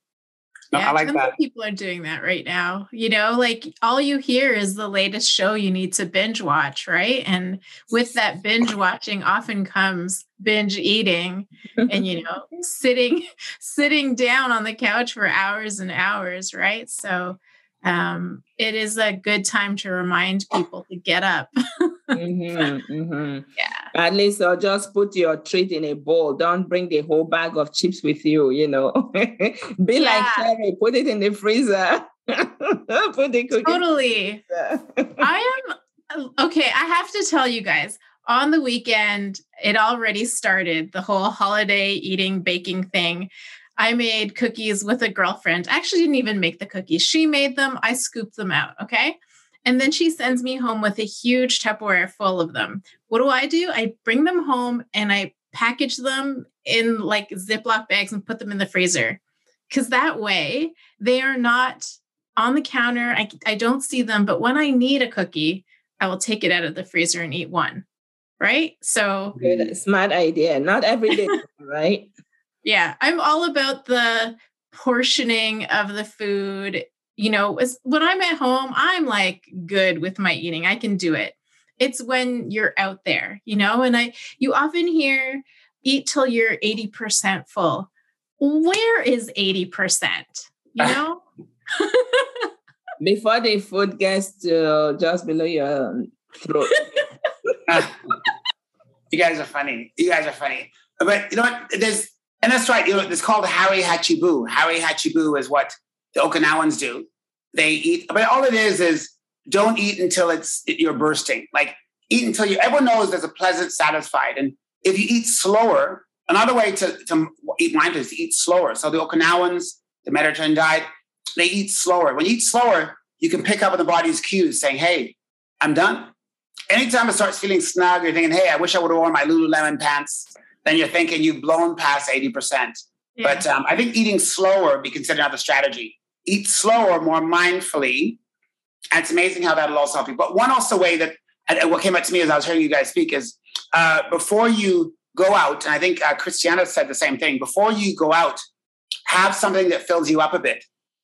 No, yeah, I like that. People are doing that right now. You know, like all you hear is the latest show you need to binge watch, right? And with that binge watching often comes binge eating and you know, sitting sitting down on the couch for hours and hours, right? So um, it is a good time to remind people to get up. mm-hmm, mm-hmm. Yeah. At least or just put your treat in a bowl. Don't bring the whole bag of chips with you, you know. Be yeah. like Terry, put it in the freezer. put the cookie. Totally. I am okay. I have to tell you guys, on the weekend, it already started the whole holiday eating, baking thing. I made cookies with a girlfriend. I actually didn't even make the cookies. She made them. I scooped them out. Okay. And then she sends me home with a huge Tupperware full of them. What do I do? I bring them home and I package them in like Ziploc bags and put them in the freezer. Because that way they are not on the counter. I, I don't see them. But when I need a cookie, I will take it out of the freezer and eat one. Right. So, Good, smart idea. Not every day, right? Yeah, I'm all about the portioning of the food. You know, when I'm at home, I'm like good with my eating. I can do it. It's when you're out there, you know, and I you often hear eat till you're 80% full. Where is 80%? You know? Before the food gets to uh, just below your um, throat. Ah. you guys are funny. You guys are funny. But you know what? There's and that's right. You know, it's called Hara Hachi Bu. Hari Hachibu is what the Okinawans do. They eat, but all it is is don't eat until it's you're bursting. Like eat until you. Everyone knows there's a pleasant, satisfied, and if you eat slower, another way to, to eat mindfully is to eat slower. So the Okinawans, the Mediterranean diet, they eat slower. When you eat slower, you can pick up on the body's cues, saying, "Hey, I'm done." Anytime it starts feeling snug, you're thinking, "Hey, I wish I would have worn my Lululemon pants." then you're thinking you've blown past 80%. Yeah. But um, I think eating slower be considered another strategy. Eat slower, more mindfully. And it's amazing how that'll also help you. But one also way that what came up to me as I was hearing you guys speak is uh, before you go out, and I think uh, Christiana said the same thing, before you go out, have something that fills you up a bit.